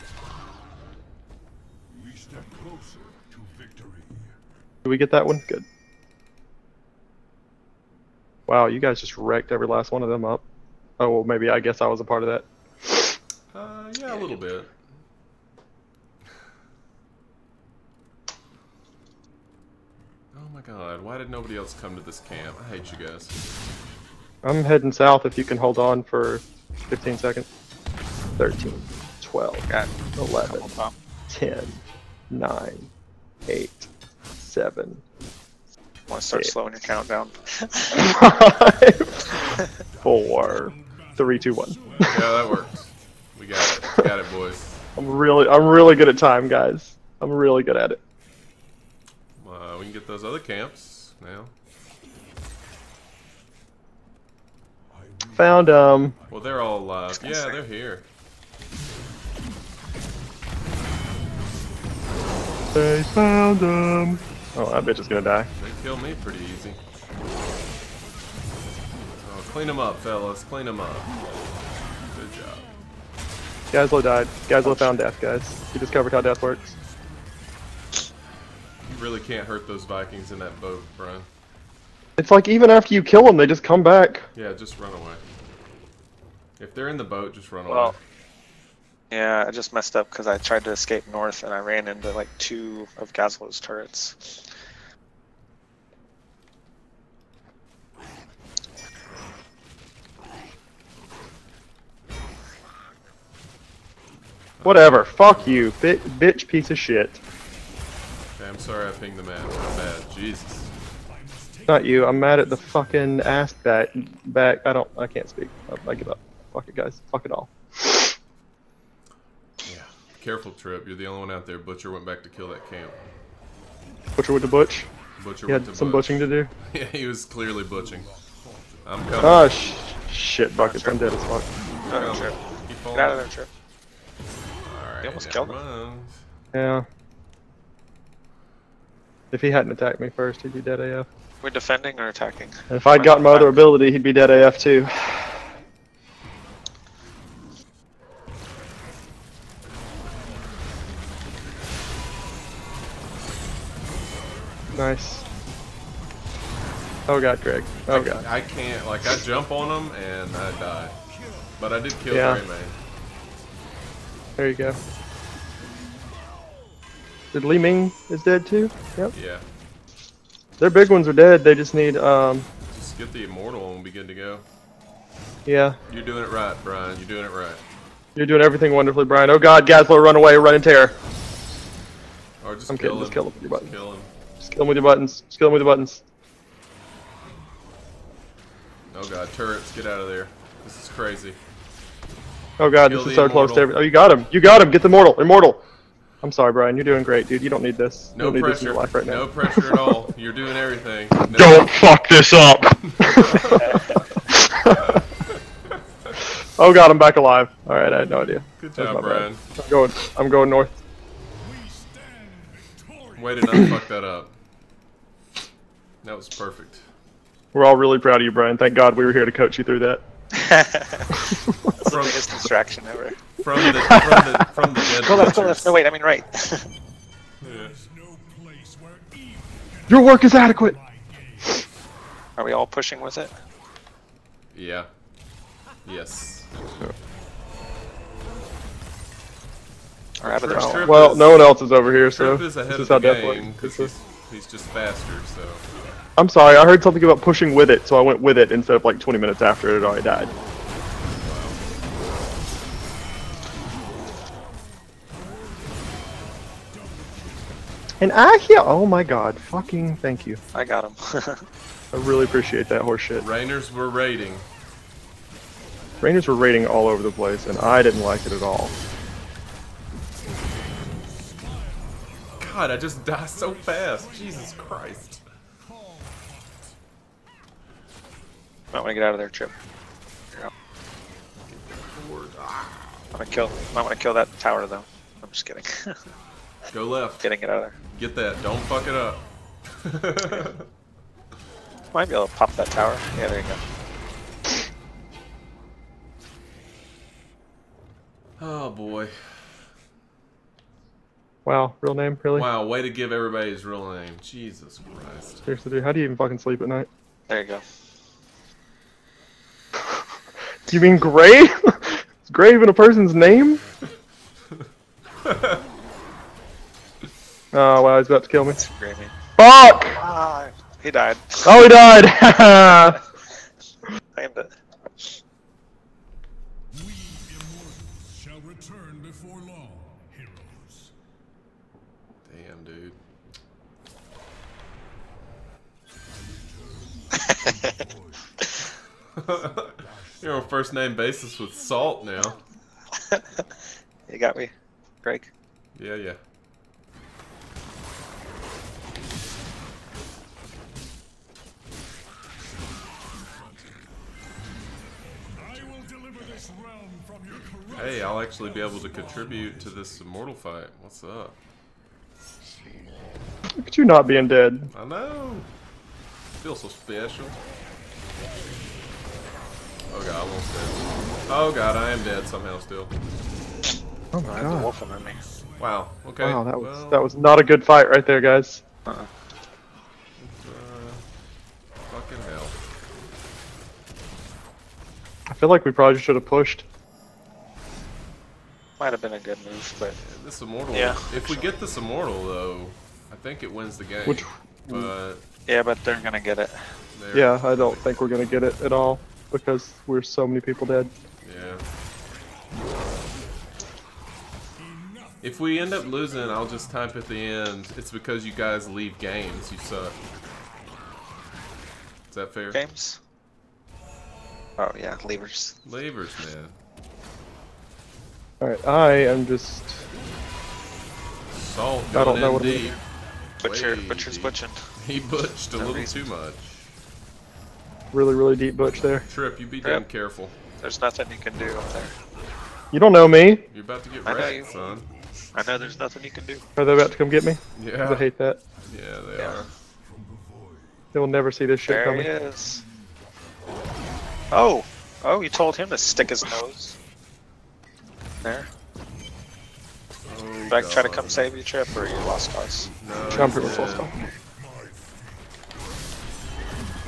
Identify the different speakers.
Speaker 1: Did we get that one? Good. Wow, you guys just wrecked every last one of them up. Oh, well, maybe I guess I was a part of that.
Speaker 2: Uh, yeah, a little bit. Oh my god, why did nobody else come to this camp? I hate you guys.
Speaker 1: I'm heading south if you can hold on for 15 seconds. 13, 12, 11, 10, 9, 8, 7,
Speaker 3: Want to start
Speaker 1: Yeah.
Speaker 3: slowing your countdown?
Speaker 1: 5, 4, 3, 2, 1.
Speaker 2: Yeah, that works. We got it. Got it, boys.
Speaker 1: I'm really, I'm really good at time, guys. I'm really good at it.
Speaker 2: Uh, we can get those other camps now.
Speaker 1: Found them.
Speaker 2: Well, they're all alive. Yeah,
Speaker 3: say.
Speaker 2: they're here.
Speaker 1: They found them. Oh, that bitch is gonna die.
Speaker 2: They kill me pretty easy. Oh, clean them up, fellas. Clean them up. Good job.
Speaker 1: Gazlowe died. Gazlowe found death, guys. He discovered how death works.
Speaker 2: You really can't hurt those Vikings in that boat, bro.
Speaker 1: It's like even after you kill them, they just come back.
Speaker 2: Yeah, just run away. If they're in the boat, just run
Speaker 3: Well,
Speaker 2: away.
Speaker 3: Yeah, I just messed up because I tried to escape north and I ran into like two of Gazlowe's turrets.
Speaker 1: Whatever. Fuck you, bi- bitch piece of shit.
Speaker 2: Okay, I'm sorry I pinged the map. My bad. Jesus.
Speaker 1: Not you. I'm mad at the fucking ass back. Back. I don't. I can't speak. I, I give up. Fuck it, guys. Fuck it all.
Speaker 2: Yeah. Careful, Trip. You're the only one out there. Butcher went back to kill that camp.
Speaker 1: Butcher with the butch.
Speaker 2: Butcher
Speaker 1: He
Speaker 2: went
Speaker 1: had
Speaker 2: to
Speaker 1: some
Speaker 2: butch.
Speaker 1: butching to do.
Speaker 2: Yeah, he was clearly butching. I'm coming.
Speaker 1: Oh sh- shit buckets. I'm dead as fuck.
Speaker 2: I'm
Speaker 3: Get out of there,
Speaker 2: Keep
Speaker 3: Get out of there, Trip.
Speaker 2: Alright,
Speaker 3: almost killed him.
Speaker 1: Yeah. If he hadn't attacked me first, he'd be dead AF.
Speaker 3: We're defending or attacking?
Speaker 1: And if I'd gotten my other ability, he'd be dead AF too. Nice. Oh god, Greg. Oh god.
Speaker 2: I can't, like, I jump on him and I die. But I did kill
Speaker 1: Yeah.
Speaker 2: Greymane.
Speaker 1: There you go. Did Li Ming is dead too? Yep.
Speaker 2: Yeah.
Speaker 1: Their big ones are dead. They just need um
Speaker 2: Just get the immortal and we'll be good to go.
Speaker 1: yeah.
Speaker 2: You're doing it right, Brian. You're doing it right.
Speaker 1: You're doing everything wonderfully, Brian. Oh god, Gazlowe, run away, run and tear.
Speaker 2: Or just
Speaker 1: I'm
Speaker 2: kill
Speaker 1: kidding,
Speaker 2: him.
Speaker 1: just kill him with your button.
Speaker 2: Just kill him.
Speaker 1: Just kill him with your buttons. Just kill him with your buttons.
Speaker 2: Oh god, turrets, get out of there. This is crazy.
Speaker 1: Oh god,
Speaker 2: Kill
Speaker 1: this is
Speaker 2: the
Speaker 1: so close to
Speaker 2: immortal.
Speaker 1: every- Oh, you got him. You got him. Get the mortal. Immortal. I'm sorry, Brian. You're doing great, dude. You don't need this.
Speaker 2: No
Speaker 1: don't this in
Speaker 2: pressure.
Speaker 1: your life right now.
Speaker 2: No pressure at all. You're doing everything. No-
Speaker 1: Don't fuck this up. oh god, I'm back alive. All right, I had no idea.
Speaker 2: Good
Speaker 1: That
Speaker 2: job,
Speaker 1: my bad.
Speaker 2: Brian.
Speaker 1: Going, I'm going north.
Speaker 4: We stand victorious.
Speaker 2: Way to not fuck that up. That was perfect.
Speaker 1: We're all really proud of you, Brian. Thank God we were here to coach you through that.
Speaker 3: That's the biggest distraction ever.
Speaker 2: From the from the from the dead
Speaker 3: Go left, go
Speaker 2: Butchers.
Speaker 3: left. No, wait, I mean right.
Speaker 2: Yeah.
Speaker 4: There's no place where evil
Speaker 1: Your work is adequate.
Speaker 3: Are we all pushing with it?
Speaker 2: Yeah. Yes.
Speaker 3: Or out
Speaker 2: Trip-
Speaker 1: Well,
Speaker 2: is-
Speaker 1: no one else is over here, so
Speaker 2: Trip is ahead
Speaker 1: this is how
Speaker 2: the
Speaker 1: Death
Speaker 2: game
Speaker 1: works.
Speaker 2: because he's, he's just faster. So
Speaker 1: I'm sorry, I heard something about pushing with it, so I went with it instead of like 20 minutes after it had already died. And I hear, oh my god, fucking thank you.
Speaker 3: I got him.
Speaker 1: I really appreciate that horseshit.
Speaker 2: Raynors were raiding.
Speaker 1: Rangers were raiding all over the place, and I didn't like it at all.
Speaker 2: God, I just die so fast. Jesus Christ.
Speaker 3: Might want to get out of there, Chip. Here,
Speaker 2: Forward.
Speaker 3: I'm gonna kill. Might want to kill that tower though. I'm just kidding.
Speaker 2: Go left.
Speaker 3: Getting it out of there.
Speaker 2: Get that. Don't fuck it up.
Speaker 3: Might be able to pop that tower. Yeah, there you go.
Speaker 2: oh boy.
Speaker 1: Wow, real name, really?
Speaker 2: Wow, way to give everybody his real name. Jesus Christ.
Speaker 1: Seriously, dude, how do you even fucking sleep at night?
Speaker 3: There you go.
Speaker 1: You mean grave? Is Gray even a person's name? Oh wow, he's about to kill me. Fuck!
Speaker 3: Ah, he died.
Speaker 1: Oh, he died!
Speaker 3: Claimed it.
Speaker 4: We immortals shall return before long, heroes.
Speaker 2: Damn, dude. You're on first name basis with Salt now.
Speaker 3: you got me, Greg.
Speaker 2: Yeah, yeah.
Speaker 4: I will deliver this realm from your corrupt
Speaker 2: Hey, I'll actually be able to contribute to this immortal fight. What's up?
Speaker 1: Look at you not being dead.
Speaker 2: I know. Feel so special. Oh god, I almost dead. Oh god, I am dead somehow still.
Speaker 1: Oh my
Speaker 3: I have a
Speaker 1: god.
Speaker 3: wolf in me.
Speaker 2: Wow. Okay.
Speaker 1: Wow, that was
Speaker 2: well,
Speaker 1: that was not a good fight right there, guys.
Speaker 3: Uh-uh.
Speaker 2: uh, fucking hell.
Speaker 1: I feel like we probably should have pushed.
Speaker 3: Might have been a good move, but
Speaker 2: This immortal.
Speaker 3: Yeah.
Speaker 2: If we get this immortal though, I think it wins the game.
Speaker 1: Which-
Speaker 2: But
Speaker 3: yeah, but they're gonna get it.
Speaker 2: they're-
Speaker 1: Yeah, I don't think we're gonna get it at all because we're so many people dead.
Speaker 2: Yeah. If we end up losing, I'll just type at the end. It's because you guys leave games. You suck. Is that fair?
Speaker 3: Games. Oh yeah, levers.
Speaker 2: Levers, man.
Speaker 1: Alright, I am just
Speaker 2: Salt
Speaker 1: I don't know
Speaker 2: in
Speaker 1: what it
Speaker 2: deep.
Speaker 3: Butcher,
Speaker 2: Way
Speaker 3: butcher's
Speaker 2: deep.
Speaker 3: butching.
Speaker 2: He butched a
Speaker 3: No
Speaker 2: little
Speaker 3: reason.
Speaker 2: too much.
Speaker 1: Really, really deep butch there.
Speaker 2: Trip, you be
Speaker 3: Yep.
Speaker 2: damn careful.
Speaker 3: There's nothing you can do up there.
Speaker 1: You don't know me.
Speaker 2: You're about to get
Speaker 3: I
Speaker 2: wrecked,
Speaker 3: you.
Speaker 2: son.
Speaker 3: I know there's nothing you can do.
Speaker 1: Are they about to come get me?
Speaker 2: Yeah.
Speaker 1: I hate that.
Speaker 2: Yeah, they
Speaker 3: Yeah.
Speaker 2: are.
Speaker 1: They will never see this shit
Speaker 3: There he
Speaker 1: coming.
Speaker 3: is. Oh, oh, you told him to stick his nose. There.
Speaker 2: Oh,
Speaker 3: Did I try to come save you, Trip, or you lost cars?
Speaker 2: No,
Speaker 1: I'm
Speaker 2: he's
Speaker 1: pretty much lost cause.